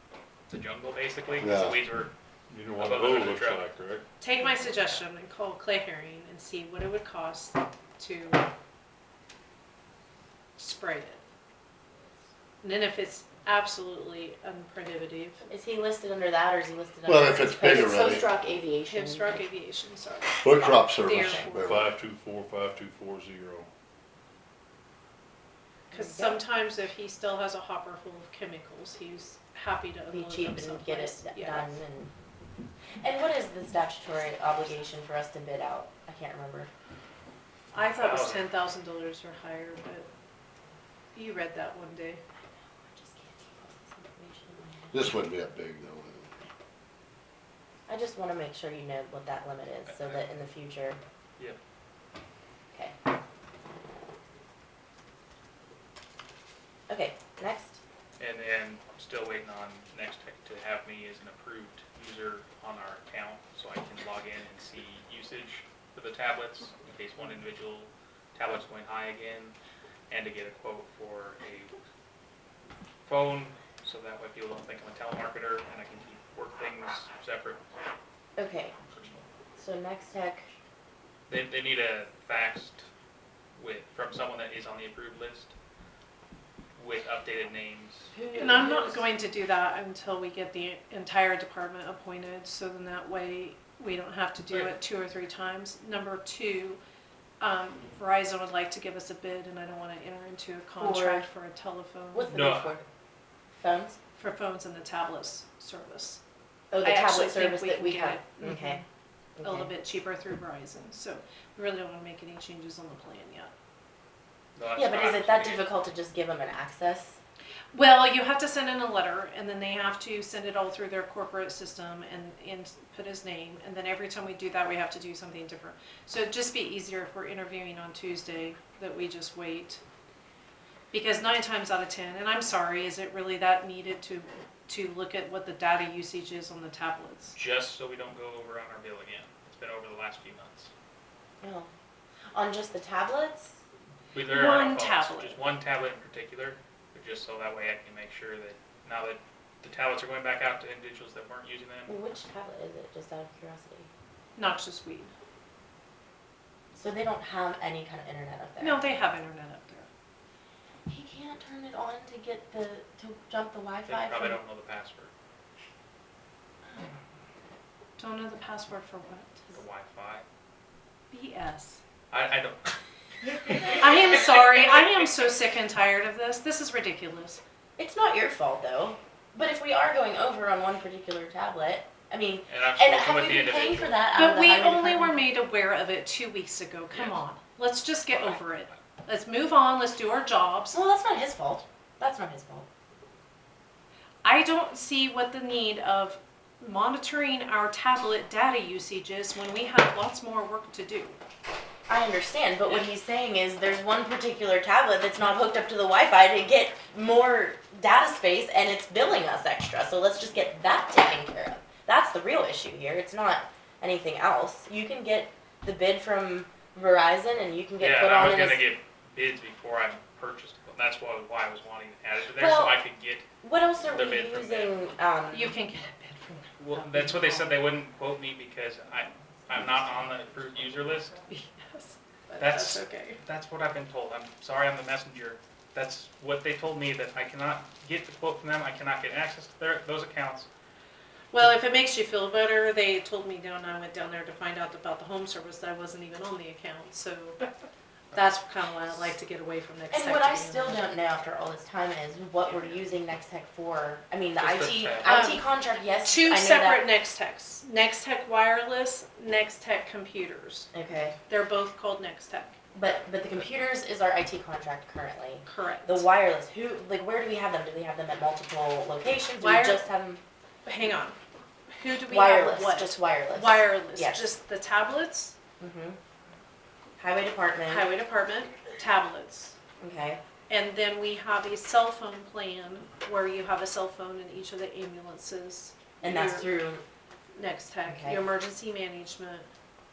the jungle basically because Yeah. the weeds were. You know what a Above the hole truck. looks like, right? Take my suggestion and call Clay Herring and see what it would cost to spray it. And then if it's absolutely unprohibitive, Is he listed under that or is he listed under? Well, if it's big It's already. Homestruck Aviation. Mm-hmm. Hipstruck Aviation, sorry. Hood crop service. There. Wait, wait. Five two four, five two four zero. Because sometimes if he still has a hopper full of chemicals, he's happy to Be unload cheap them and get it someplace. d- Yeah. done and. And what is the statutory obligation for us to bid out? I can't remember. I thought it was ten Thousand. thousand dollars or higher, but you read that one day. I just can't keep all this information in my head. This wouldn't be that big though. I just wanna make sure you know what that limit is, so that in the future. Yeah. Okay. Okay, next. And then still waiting on next Tech to have me as an approved user on our account so I can log in and see usage for the tablets in case one individual tablet's going high again and to get a quote for a phone so that way people don't think I'm a telemarketer and I can keep work things separate. Okay, so next tech, They, they need a fax with, from someone that is on the approved list with updated names. And I'm not going to do that until we get the entire department appointed, so then that way we don't have to do Right. it two or three times. Number two, um, Verizon would like to give us a bid and I don't wanna enter into a contract for a telephone, what's the No. bid for? Phones? for phones and the tablets service. Oh, the I actually tablet think service we that can we get have, it. Mhm. okay. A little okay. bit cheaper through Verizon, so we really don't wanna make any changes on the plan yet. No, that's Yeah, but is not- it that difficult to just give them an access? Well, you have to send in a letter, and then they have to send it all through their corporate system and, and put his name, and then every time we do that, we have to do something different. So it'd just be easier if we're interviewing on Tuesday, that we just wait. Because nine times out of ten, and I'm sorry, is it really that needed to, to look at what the data usage is on the tablets? just so we don't go over on our bill again. It's been over the last few months. No. On just the tablets? We, there are One phones, tablet. Just one tablet in particular, but just so that way I can make sure that now that the tablets are going back out to individuals that weren't using them, Which tablet is it, just out of curiosity? Noxious weed. So they don't have any kind of internet up there? No, they have internet up there. He can't turn it on to get the, to jump the Wi-Fi they probably from- don't know the password, Don't know the password for what? the Wi-Fi. BS. I, I don't, I am sorry, I am so sick and tired of this, this is ridiculous. It's not your fault though, but if we are going over on one particular tablet, I mean, and I've spoken and have with we the been paying for individual. that out of But the we highway only were department? made aware of it two weeks ago, come Yes. on, let's just get over it. Let's move on, let's do our jobs. Well, that's not his fault. That's not his fault. I don't see what the need of monitoring our tablet data usage is when we have lots more work to do. I understand, but what he's saying is there's one particular tablet that's not hooked up to the Wi-Fi to get more data space, and it's billing us extra. So let's just get that taken care of. That's the real issue here. It's not anything else. You can get the bid from Verizon, and you can get Yeah, put and I on was in gonna this. get bids before I purchased, it, and that's why, why I was wanting to add it to there, Well- so I could get, What else are the we bid from them. using? Um, You can get a bid from them. well, that's what they said, they wouldn't quote me because I, I'm not on the approved user list. Yes, but That's- that's okay. That's what I've been told. I'm sorry, I'm the messenger. That's what they told me, that I cannot get the quote from them, I cannot get access to their, those accounts. Well, if it makes you feel better, they told me down, I went down there to find out about the home service that I wasn't even on the account, so that's kinda why I like to get away from next And Tech what to I be still honest. don't know after all this time is what we're using Next Tech for. I mean, the Just the IT, fact. IT contract, yes, I know Um, Two that. separate Next Techs. Next Tech Wireless, Next Tech Computers. Okay, They're both called Next Tech. but, but the computers is our IT contract currently. Correct. The wireless, who, like, where do we have them? Do we have them at multiple locations? Do we Wire- just have them Hang on. Who do we have? wireless, What? just wireless? wireless. Yes. Just the tablets, Mhm. Highway department, highway department, tablets. okay, And then we have a cell phone plan where you have a cell phone in each of the ambulances. and that's Your- through, Next Tech, Okay. your emergency management.